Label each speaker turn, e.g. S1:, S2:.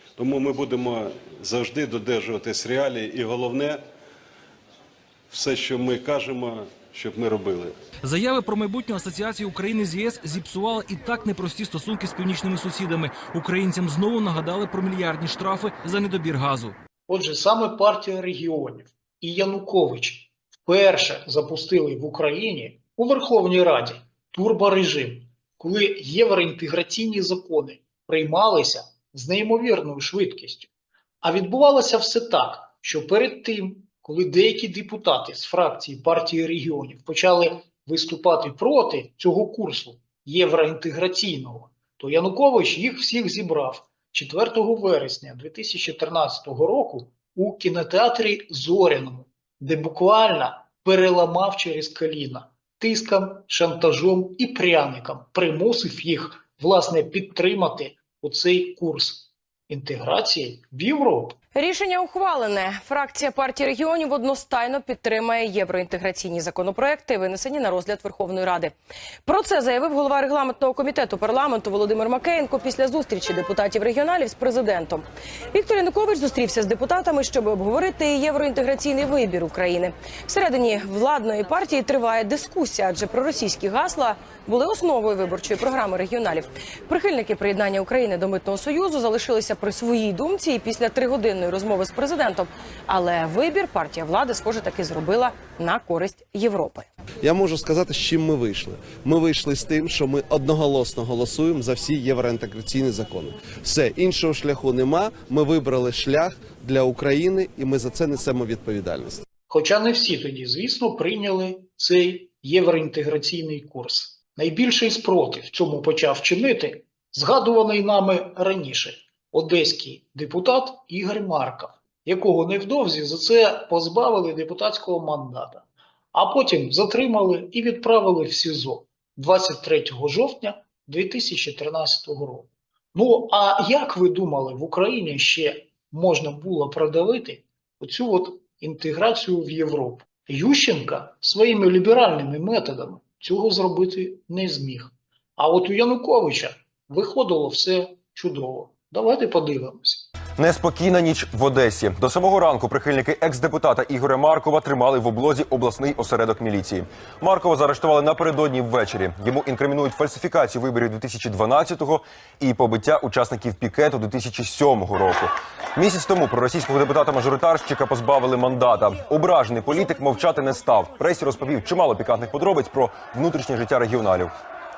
S1: Тому ми будемо завжди додержуватись реалій. І головне, все, що ми кажемо, щоб ми робили.
S2: Заяви про майбутню асоціацію України з ЄС зіпсували і так непрості стосунки з північними сусідами. Українцям знову нагадали про мільярдні штрафи за недобір газу.
S3: Отже, саме партія регіонів і Янукович вперше запустили в Україні у Верховній Раді турборежим, коли євроінтеграційні закони приймалися з неймовірною швидкістю. А відбувалося все так, що перед тим, коли деякі депутати з фракції партії регіонів почали виступати проти цього курсу євроінтеграційного, то Янукович їх всіх зібрав 4 вересня 2013 року у кінотеатрі Зоряному, де буквально переламав через коліна тиском, шантажом і пряником, примусив їх власне підтримати у цей курс інтеграції в Європу.
S4: Рішення ухвалене. Фракція партії регіонів одностайно підтримає євроінтеграційні законопроекти, винесені на розгляд Верховної Ради. Про це заявив голова регламентного комітету парламенту Володимир Макеєнко після зустрічі депутатів регіоналів з президентом. Віктор Янукович зустрівся з депутатами, щоб обговорити євроінтеграційний вибір України. Всередині владної партії триває дискусія, адже проросійські гасла були основою виборчої програми регіоналів. Прихильники приєднання України до митного союзу залишилися при своїй думці і після тригодинної розмови з президентом. Але вибір партія влади, схоже, таки зробила на користь Європи.
S5: Я можу сказати, з чим ми вийшли. Ми вийшли з тим, що ми одноголосно голосуємо за всі євроінтеграційні закони. Все іншого шляху нема. Ми вибрали шлях для України, і ми за це несемо відповідальність.
S3: Хоча не всі тоді, звісно, прийняли цей євроінтеграційний курс. Найбільший спротив цьому почав чинити згадуваний нами раніше одеський депутат Ігор Марков, якого невдовзі за це позбавили депутатського мандата, а потім затримали і відправили в СІЗО 23 жовтня 2013 року. Ну а як ви думали, в Україні ще можна було продавити оцю от інтеграцію в Європу? Ющенка своїми ліберальними методами цього зробити не зміг. А от у Януковича виходило все чудово. Давайте подивимося.
S6: Неспокійна ніч в Одесі. До самого ранку прихильники екс-депутата Ігоря Маркова тримали в облозі обласний осередок міліції. Маркова заарештували напередодні ввечері. Йому інкримінують фальсифікацію виборів 2012-го і побиття учасників пікету 2007 року. Місяць тому проросійського депутата-мажоритарщика позбавили мандата. Ображений політик мовчати не став. Пресі розповів чимало пікантних подробиць про внутрішнє життя регіоналів.